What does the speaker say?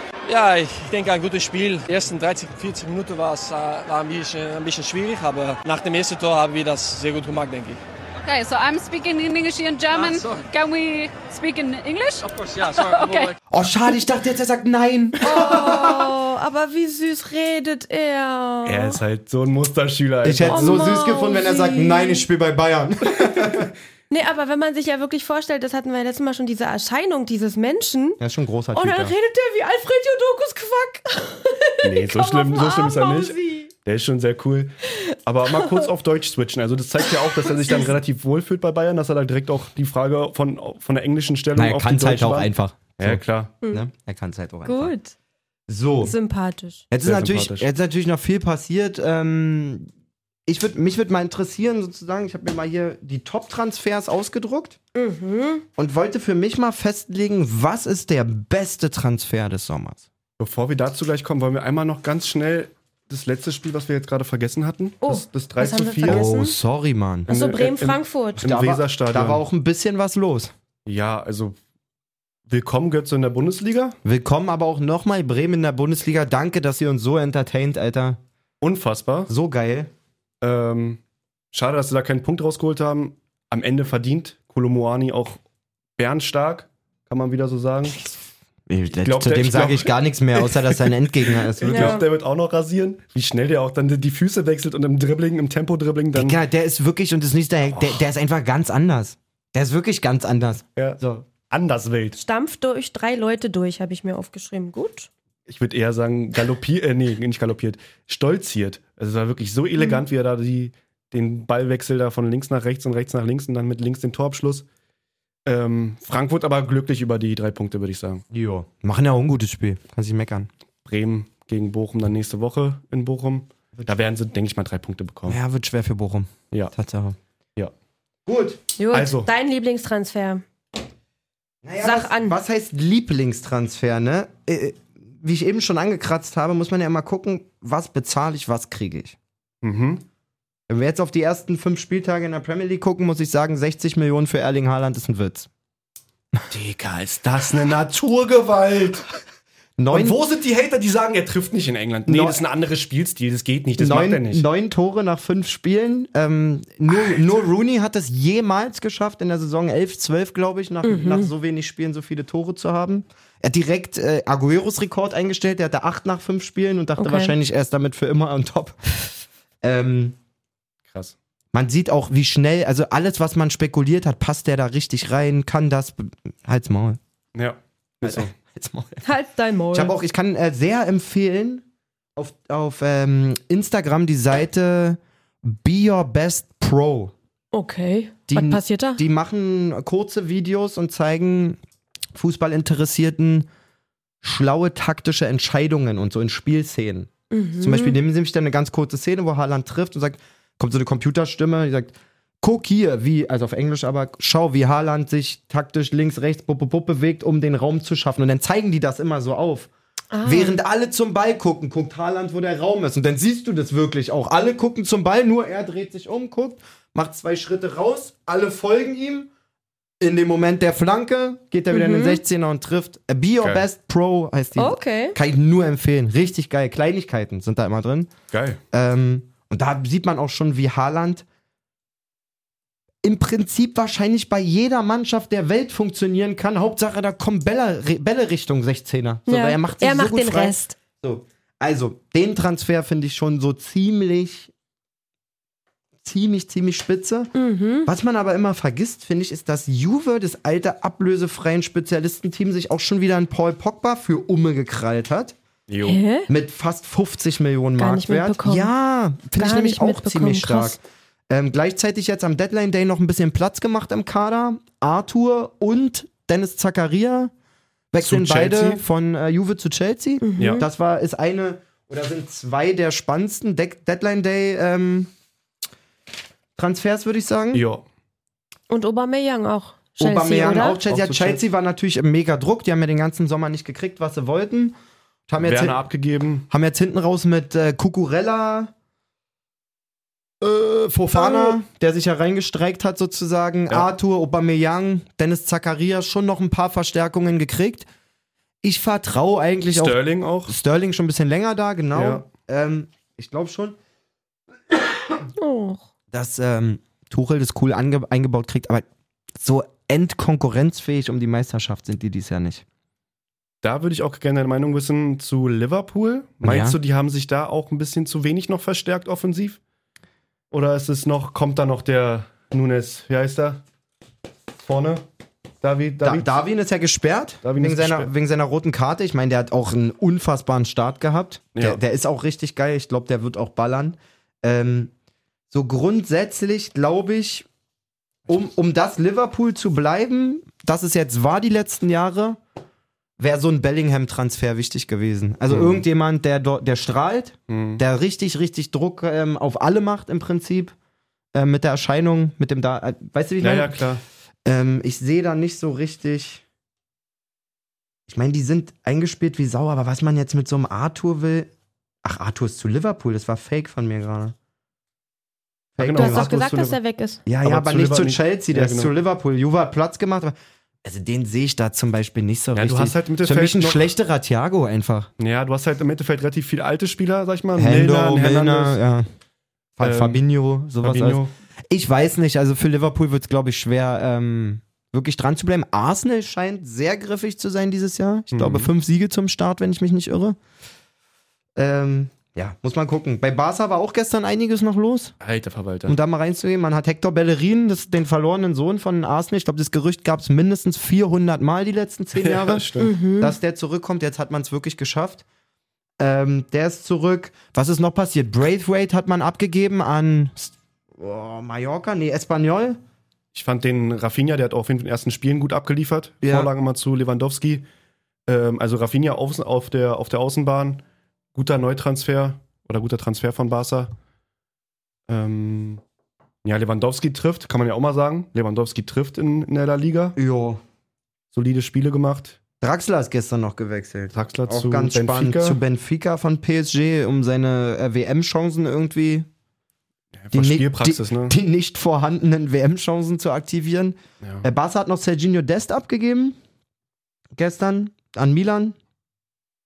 Ja, ich denke, ein gutes Spiel. Die ersten 30, 40 Minuten war es äh, war ein, bisschen, ein bisschen schwierig, aber nach dem ersten Tor haben wir das sehr gut gemacht, denke ich. Okay, so I'm speaking in English and German. Can we speak in English? Of course, ja, sorry. Okay. Oh, schade, ich dachte jetzt, er sagt nein. Oh, aber wie süß redet er. Er ist halt so ein Musterschüler. Alter. Ich hätte es Oh, so süß gefunden, wenn er sagt, Mausi. nein, ich spiele bei Bayern. Nee, aber wenn man sich ja wirklich vorstellt, das hatten wir ja letztes Mal schon, diese Erscheinung dieses Menschen. Er ist schon ein großer Und Typ. dann redet er wie Alfred Jodokus Quack. nee, so Komm schlimm, auf den so schlimm ist er Arm, nicht. Mausi. Der ist schon sehr cool. Aber mal kurz auf Deutsch switchen. Also das zeigt ja auch, dass er sich dann relativ wohl fühlt bei Bayern, dass er da direkt auch die Frage von, von der englischen Stellung auf die deutsche war. halt einfach. Ja, klar. Ne? Er kann es halt auch einfach. Gut. So. Sympathisch. Jetzt ist, Sehr natürlich, sympathisch. jetzt ist natürlich noch viel passiert. Ähm, ich würd, mich würde mal interessieren, sozusagen, ich habe mir mal hier die Top-Transfers ausgedruckt Mhm. und wollte für mich mal festlegen, was ist der beste Transfer des Sommers? Bevor wir dazu gleich kommen, wollen wir einmal noch ganz schnell das letzte Spiel, was wir jetzt gerade vergessen hatten. Oh, das, das 3 was haben zu wir 4 vergessen? Oh, sorry, Mann. Achso, Im- äh, Bremen-Frankfurt. im Da war- Weserstadion. Da war auch ein bisschen was los. Ja, also willkommen Götze in der Bundesliga. Willkommen aber auch nochmal Bremen in der Bundesliga. Danke, dass ihr uns so entertaint, Alter. Unfassbar. So geil. Ähm, schade, dass sie da keinen Punkt rausgeholt haben. Am Ende verdient Kolomoani auch bernstark, kann man wieder so sagen. Ich äh, glaub, zu der- dem ich glaub- sage ich gar nichts mehr, außer dass er ein Endgegner ist. Ich Wirklich. glaube, der wird auch noch rasieren. Wie schnell der auch dann die Füße wechselt und im Dribbling, im Tempo-Dribbling dann. Digga, der ist wirklich und ist nicht der, der, der ist einfach ganz anders. Der ist wirklich ganz anders. Ja, So. anders wild. Stampft durch drei Leute durch, habe ich mir aufgeschrieben. Gut. Ich würde eher sagen, galoppiert, äh, nee, nicht galoppiert, stolziert. Also es war wirklich so elegant, Mhm. wie er da die, den Ballwechsel da von links nach rechts und rechts nach links und dann mit links den Torabschluss. Ähm, Frankfurt aber glücklich über die drei Punkte, würde ich sagen. Jo. Machen ja auch ein gutes Spiel. Kannst nicht meckern. Bremen gegen Bochum dann nächste Woche in Bochum. Da werden sie, denke ich mal, drei Punkte bekommen. Ja, wird schwer für Bochum. Ja. Tatsache. Gut. Gut. Also. Dein Lieblingstransfer. Naja, Sag was, an. Was heißt Lieblingstransfer, ne? Äh, Wie ich eben schon angekratzt habe, muss man ja immer gucken, was bezahle ich, was kriege ich. Mhm. Wenn wir jetzt auf die ersten fünf Spieltage in der Premier League gucken, muss ich sagen, 60 Millionen für Erling Haaland ist ein Witz. Digga, ist das eine Naturgewalt? Neun, Und wo sind die Hater, die sagen, er trifft nicht in England? Nee, Neun- das ist ein anderes Spielstil, das geht nicht, das macht er neun, nicht. neun Tore nach fünf Spielen. Ähm, nur, nur Rooney hat es jemals geschafft, in der Saison 11, 12, glaube ich, nach, Mhm. nach so wenig Spielen so viele Tore zu haben. Er hat direkt äh, Agueros Rekord eingestellt. Der hatte acht nach fünf Spielen und dachte Okay. wahrscheinlich, er ist damit für immer on top. Ähm, Krass. man sieht auch, wie schnell, also alles, was man spekuliert hat, passt der da richtig rein, kann das. Halt's Maul. Ja. Ist so. Halt's Maul. Halt dein Maul. Ich habe auch, ich kann äh, sehr empfehlen auf, auf ähm, Instagram die Seite Be Your Best Pro. okay. Die- Was passiert da? Die machen kurze Videos und zeigen Fußballinteressierten schlaue taktische Entscheidungen und so in Spielszenen. Zum Beispiel nehmen sie nämlich dann eine ganz kurze Szene, wo Haaland trifft und sagt, kommt so eine Computerstimme, die sagt, guck hier, wie, also auf Englisch, aber schau, wie Haaland sich taktisch links, rechts, bup, bup, bup, bewegt, um den Raum zu schaffen. Und dann zeigen die das immer so auf. Während alle zum Ball gucken, guckt Haaland, wo der Raum ist. Und dann siehst du das wirklich auch. Alle gucken zum Ball, nur er dreht sich um, guckt, macht zwei Schritte raus, alle folgen ihm. In dem Moment der Flanke geht er wieder in den 16er und trifft. Be your Geil. best pro heißt die. Okay. Kann ich nur empfehlen. Richtig geil. Kleinigkeiten sind da immer drin. Geil. Ähm, und da sieht man auch schon, wie Haaland im Prinzip wahrscheinlich bei jeder Mannschaft der Welt funktionieren kann. Hauptsache, da kommen Bälle, Bälle Richtung 16er. So, Ja. weil er macht, sich Er so macht gut den frei. Rest. So. Also, den Transfer finde ich schon so ziemlich, ziemlich, ziemlich spitze. Mhm. Was man aber immer vergisst, finde ich, ist, dass Juve, das alte ablösefreien Spezialistenteam, sich auch schon wieder einen Paul Pogba für Umme gekrallt hat. Jo. Hä? Mit fast 50 Millionen Gar nicht Markwert. mitbekommen. Ja, finde ich Gar nämlich nicht auch mitbekommen, ziemlich stark. krass. Ähm, gleichzeitig jetzt am Deadline Day noch ein bisschen Platz gemacht im Kader. Arthur und Dennis Zakaria wechseln Zu beide Chelsea. von äh, Juve zu Chelsea. Mhm. Ja. Das war ist eine oder sind zwei der spannendsten De Deadline Day ähm, Transfers, würde ich sagen. Jo. Und Aubameyang auch. Chelsea, Aubameyang oder? auch Chelsea. ja, Auch zu Chelsea war natürlich im mega Druck. Die haben ja den ganzen Sommer nicht gekriegt, was sie wollten. Und Haben jetzt, hin, Werner abgegeben. haben jetzt hinten raus mit äh, Cucurella, äh, Fofana, der sich ja reingestreikt hat sozusagen, Ja. Arthur, Aubameyang, Dennis Zakaria schon noch ein paar Verstärkungen gekriegt. Ich vertraue eigentlich auf Sterling auch. Sterling schon ein bisschen länger da, genau. Ja. Ähm, ich glaube schon, Oh. dass ähm, Tuchel das cool ange eingebaut kriegt, aber so endkonkurrenzfähig um die Meisterschaft sind die dies Jahr nicht. Da würde ich auch gerne deine Meinung wissen zu Liverpool. Meinst Ja. du, die haben sich da auch ein bisschen zu wenig noch verstärkt offensiv? Oder ist es noch, kommt da noch der Nunes, wie heißt er? Vorne? David? Da David? Darwin ist ja gesperrt, Darwin wegen, ist seiner, gesperrt. wegen seiner roten Karte. Ich meine, der hat auch einen unfassbaren Start gehabt. Der, Ja. der ist auch richtig geil. Ich glaube, der wird auch ballern. Ähm, so grundsätzlich glaube ich, um, um das Liverpool zu bleiben, das es jetzt war die letzten Jahre, wäre so ein Bellingham-Transfer wichtig gewesen. Also Mhm. irgendjemand, der, dort- der strahlt, Hm. der richtig, richtig Druck ähm, auf alle macht im Prinzip. ähm, mit der Erscheinung, mit dem da. äh, Weißt du, wie ich ja, meine? ja, klar. Ähm, ich sehe da nicht so richtig. Ich meine, die sind eingespielt wie sauer, aber was man jetzt mit so einem Arthur will. Ach, Arthur ist zu Liverpool, das war fake von mir gerade. Ja, Fake genau. Du News. hast doch Arthur ist gesagt, zu dass Liverpool. er weg ist. ja, aber ja, aber zu nicht zu Liverpool nicht. Chelsea, der Ja, ist genau. zu Liverpool. Juve hat Platz gemacht. Aber also den sehe ich da zum Beispiel nicht so Ja, du richtig. hast halt im Für mich Mittelfeld ein noch- schlechterer Thiago einfach. Ja, du hast halt im Endeffekt relativ viele alte Spieler, sag ich mal. Hendo, Milner, Milner, Hernandez, ja. Ähm, Fabinho, sowas. halt. alles. Fabinho. Ich weiß nicht, also für Liverpool wird es, glaube ich, schwer, ähm, wirklich dran zu bleiben. Arsenal scheint sehr griffig zu sein dieses Jahr. Ich Mhm. glaube, fünf Siege zum Start, wenn ich mich nicht irre. Ähm, ja, muss man gucken. Bei Barca war auch gestern einiges noch los, Alter Verwalter. um da mal reinzugehen. Man hat Hector Bellerin, das ist den verlorenen Sohn von Arsenal. Ich glaube, das Gerücht gab es mindestens 400 Mal die letzten zehn Jahre ja, stimmt. dass der zurückkommt. Jetzt hat man es wirklich geschafft. Ähm, der ist zurück. Was ist noch passiert? Braithwaite hat man abgegeben an S- oh, Mallorca, nee, Espanyol. Ich fand den Rafinha, der hat auch in den ersten Spielen gut abgeliefert. Ja. Vorlagen mal zu Lewandowski. Ähm, also Rafinha auf, auf, der, auf der Außenbahn. Guter Neutransfer oder guter Transfer von Barca. Ähm, ja, Lewandowski trifft, kann man ja auch mal sagen. Lewandowski trifft in, in der La Liga. Jo. Solide Spiele gemacht. Draxler ist gestern noch gewechselt. Draxler Auch zu ganz Benfica. spannend zu Benfica von PSG, um seine äh, WM-Chancen irgendwie die, Einfach ni- Spielpraxis, die, ne? die nicht vorhandenen WM-Chancen zu aktivieren. Ja. Äh, Barca hat noch Serginho Dest abgegeben. Gestern an Milan.